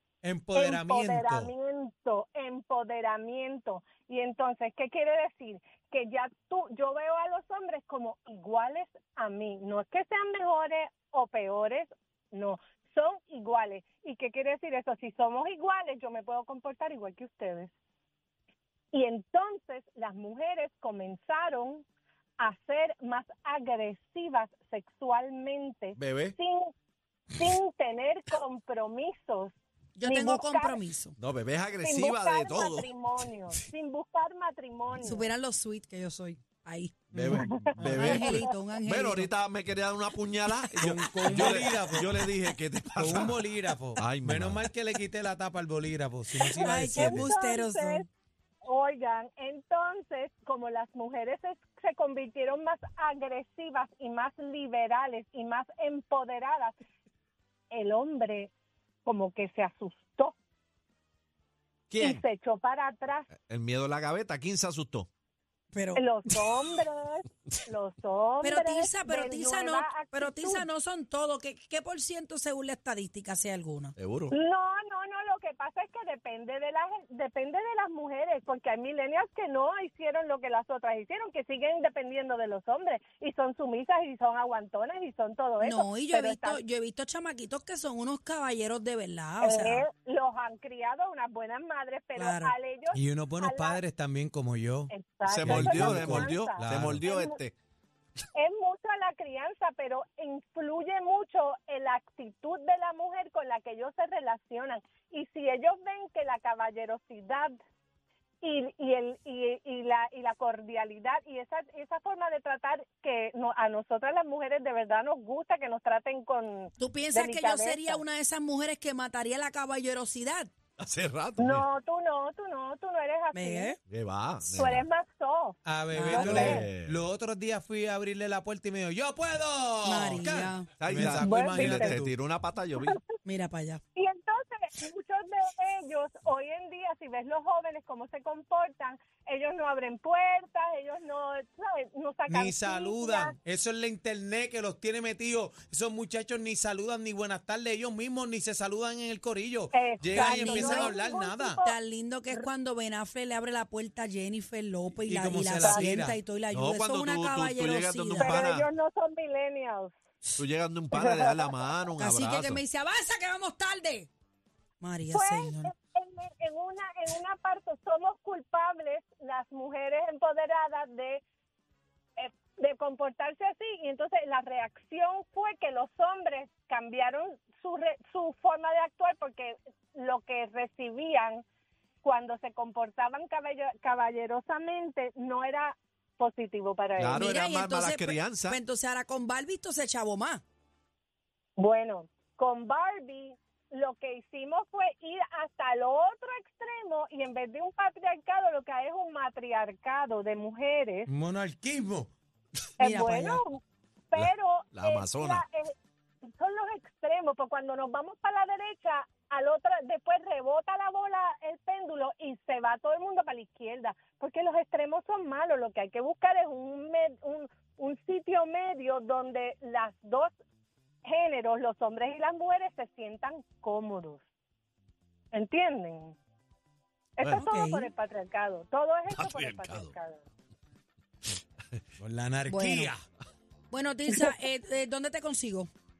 Empoderamiento. Empoderamiento, empoderamiento. Y entonces, ¿qué quiere decir? Que ya tú, yo veo a los hombres como iguales a mí. No es que sean mejores o peores, no, son iguales. ¿Y qué quiere decir eso? Si somos iguales, yo me puedo comportar igual que ustedes. Y entonces las mujeres comenzaron a ser más agresivas sexualmente Bebé. sin, sin tener compromisos Yo Ni tengo buscar- compromiso. No, bebé es sin agresiva buscar de todo. matrimonio, sin buscar matrimonio. Superan los sweet que yo soy. Ahí. Bebé. Un Bebé. angelito, un angelito. Bueno, ahorita me quería dar una puñalada. y Yo, con yo le, bolígrafo. yo le dije, ¿qué te Con pasa? un bolígrafo. Ay, mi Menos madre. mal que le quité la tapa al bolígrafo. Si no se iba a Ay, decir. qué busteros son. Entonces, Oigan, entonces, como las mujeres es- se convirtieron más agresivas y más liberales y más empoderadas, el hombre como que se asustó y ¿Quién? se echó para atrás. El miedo a la gaveta. ¿Quién se asustó? Pero, Los hombres, los hombres. pero Tirsa, pero de Tirsa no, nueva pero Tirsa actitud. no son todos. ¿Qué, ¿Qué por ciento según la estadística, sea alguna? Seguro. No, no, no, lo que pasa es que depende de las depende de las mujeres, porque hay millennials que no hicieron lo que las otras hicieron, que siguen dependiendo de los hombres y son sumisas y son aguantonas y son todo eso. No, y yo he pero visto, están- yo he visto chamaquitos que son unos caballeros de verdad. O sea, eh, los han criado unas buenas madres, pero Claro. al ellos Y unos buenos a la- padres también como yo. Exacto, eso Se es la mordió, se crianza. mordió, se Claro. mordió este. Es mucho la crianza, pero influye mucho en la actitud de la mujer con la que ellos se relacionan. Y si ellos ven que la caballerosidad y, y el, y, y la, y la cordialidad y esa, esa forma de tratar que no- a nosotras las mujeres de verdad nos gusta que nos traten con... ¿Tú piensas que yo delicadeza. sería una de esas mujeres que mataría la caballerosidad? Hace rato. No, tú no, tú no, tú no eres así. ¿Eh? ¿Qué va? Tú eres más soft. A bebé, Ah, yo hombre. le- los otros días fui a abrirle la puerta y me dijo, ¡Yo puedo! María. ¿Qué? Y me sacó, Buen imagínate Te tú. tiró una pata, yo vi. Mira para allá. Y entonces, muchos de ellos, hoy en día, si ves los jóvenes cómo se comportan, ellos no abren puertas, ellos no, ¿sabes? no sacan. Ni sillas. saludan. Eso es la internet que los tiene metidos. Esos muchachos ni saludan ni buenas tardes ellos mismos, ni se saludan en el corillo. Exacto, Llegan y no empiezan hay a hablar ningún nada. tipo- Tan lindo que es cuando Ben Affleck le abre la puerta a Jennifer López y, Y la, como y la se la sienta tira. y todo y la No, ayuda. Eso cuando es una tú- tú- tú llegas donde caballerosidad. un Pero pana. ellos no son millennials. Tú llegas de un pana, le das la mano, un Así que, abrazo. que me dice, avanza que vamos tarde. María Pues, Señor. en, en una, en una parte, somos culpables las mujeres empoderadas de, eh, de comportarse así. Y entonces la reacción fue que los hombres cambiaron su, re- su forma de actuar porque lo que recibían cuando se comportaban caballo- caballerosamente no era positivo para ellos. Claro, era y más mala pues- crianza. pues entonces ahora con Barbie esto se chavo más. Bueno, con Barbie lo que hicimos fue ir hasta el otro extremo y en vez de un patriarcado lo que hay es un matriarcado de mujeres. Monarquismo. Es Mira pa' bueno, pero La- la es amazona. la- es- son los extremos, porque cuando nos vamos para la derecha, al otro después rebota la bola el péndulo y se va todo el mundo para la izquierda, porque los extremos son malos, lo que hay que buscar es un med- un, un sitio medio donde las dos géneros, los hombres y las mujeres, se sientan cómodos. ¿Entienden? Esto Bueno, es todo ok. por el patriarcado. Todo es esto por el Patriarcado. patriarcado. Por la anarquía. Bueno, Tirsa, eh, eh, ¿dónde te consigo?